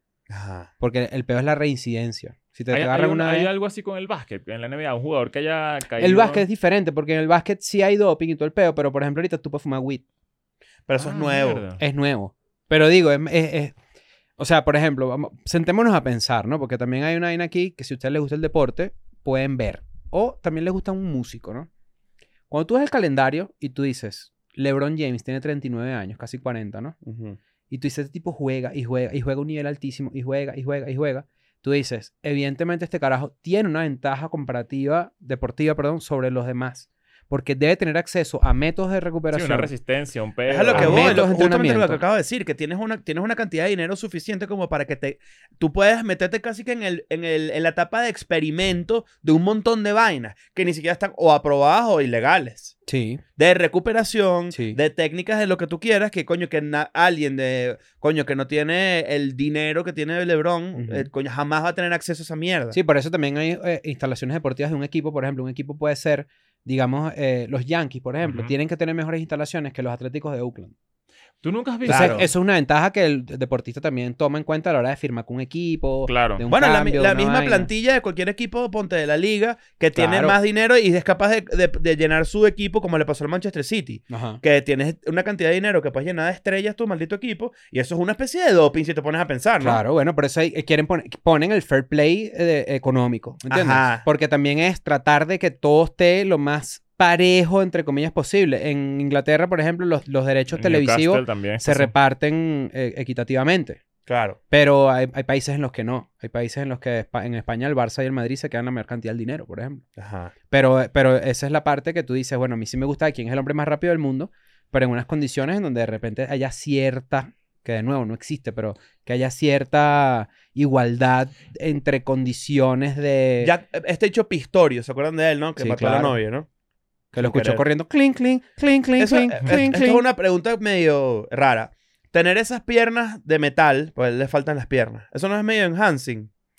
Ajá. Porque el peor es la reincidencia. Si te Hay, hay agarran un- una hay vez... algo así con el básquet en la NBA, un jugador que haya caído. El básquet es diferente, porque en el básquet sí hay doping y todo el peo, pero por ejemplo ahorita tú puedes fumar weed. Pero eso es Ah, nuevo. mierda. Es nuevo. Pero digo, es... es- es- O sea, por ejemplo, vamos- sentémonos a pensar, ¿no? Porque también hay una vaina aquí que si a ustedes les gusta el deporte, pueden ver. O también les gusta un músico, ¿no? Cuando tú ves el calendario y tú dices, LeBron James tiene 39 años, casi 40, ¿no? Ujú. y tú dices, este tipo juega y juega y juega a un nivel altísimo y juega y juega y juega, tú dices, evidentemente este carajo tiene una ventaja comparativa, deportiva, perdón, sobre los demás. Porque debe tener acceso a métodos de Sí, recuperación. una resistencia, un pedo. Es a lo que Ah, voy, métodos lo, de justamente lo entrenamiento. que acabo de decir, que tienes una, tienes una cantidad de dinero suficiente como para que te, tú puedas meterte casi que en, el, en, el, en la etapa de experimento de un montón de vainas que ni siquiera están o aprobadas o ilegales. sí. de recuperación, Sí. de técnicas de lo que tú quieras, que coño, que na- alguien de, coño, que no tiene el dinero que tiene LeBron, Ujú. eh, coño, jamás va a tener acceso a esa mierda. Sí, por eso también hay eh, instalaciones deportivas de un equipo. Por ejemplo, un equipo puede ser, digamos, eh, los Yankees, por ejemplo, Ujú. tienen que tener mejores instalaciones que los Atléticos de Oakland. Tú nunca has visto. Entonces, Claro. eso es una ventaja que el deportista también toma en cuenta a la hora de firmar con un equipo. Claro. de un Bueno, la mi- cambio, la, una misma vaina. plantilla de cualquier equipo, ponte de la liga, que tiene Claro. más dinero y es capaz de, de- de llenar su equipo como le pasó al Manchester City. Ajá. Que tienes una cantidad de dinero que puedes llenar de estrellas tu maldito equipo, y eso es una especie de doping si te pones a pensar, ¿no? Claro, bueno, por eso hay- quieren poner, ponen el fair play eh, de- económico, ¿entiendes? Ajá. Porque también es tratar de que todo esté lo más parejo, entre comillas, posible. En Inglaterra, por ejemplo, los, los derechos en televisivos Newcastle también, se sí. reparten eh, equitativamente, Claro. pero hay, hay países en los que no. Hay países en los que Espa- en España el Barça y el Madrid se quedan la mayor cantidad del dinero, por ejemplo. Ajá. Pero, pero esa es la parte que tú dices, bueno, a mí sí me gusta quién es el hombre más rápido del mundo, pero en unas condiciones en donde de repente haya cierta, que de nuevo no existe, pero que haya cierta igualdad entre condiciones de... Ya, eh, este hecho Pistorio, ¿se acuerdan de él, no? Que Sí, mató a la claro. novia, ¿no? que lo sin escuchó querer. corriendo, clink, clink, clink, clink, Eso- clink, eh, clink, esto es clink. una pregunta medio rara. Tener esas piernas de metal, pues le faltan las piernas. Eso no es medio enhancing.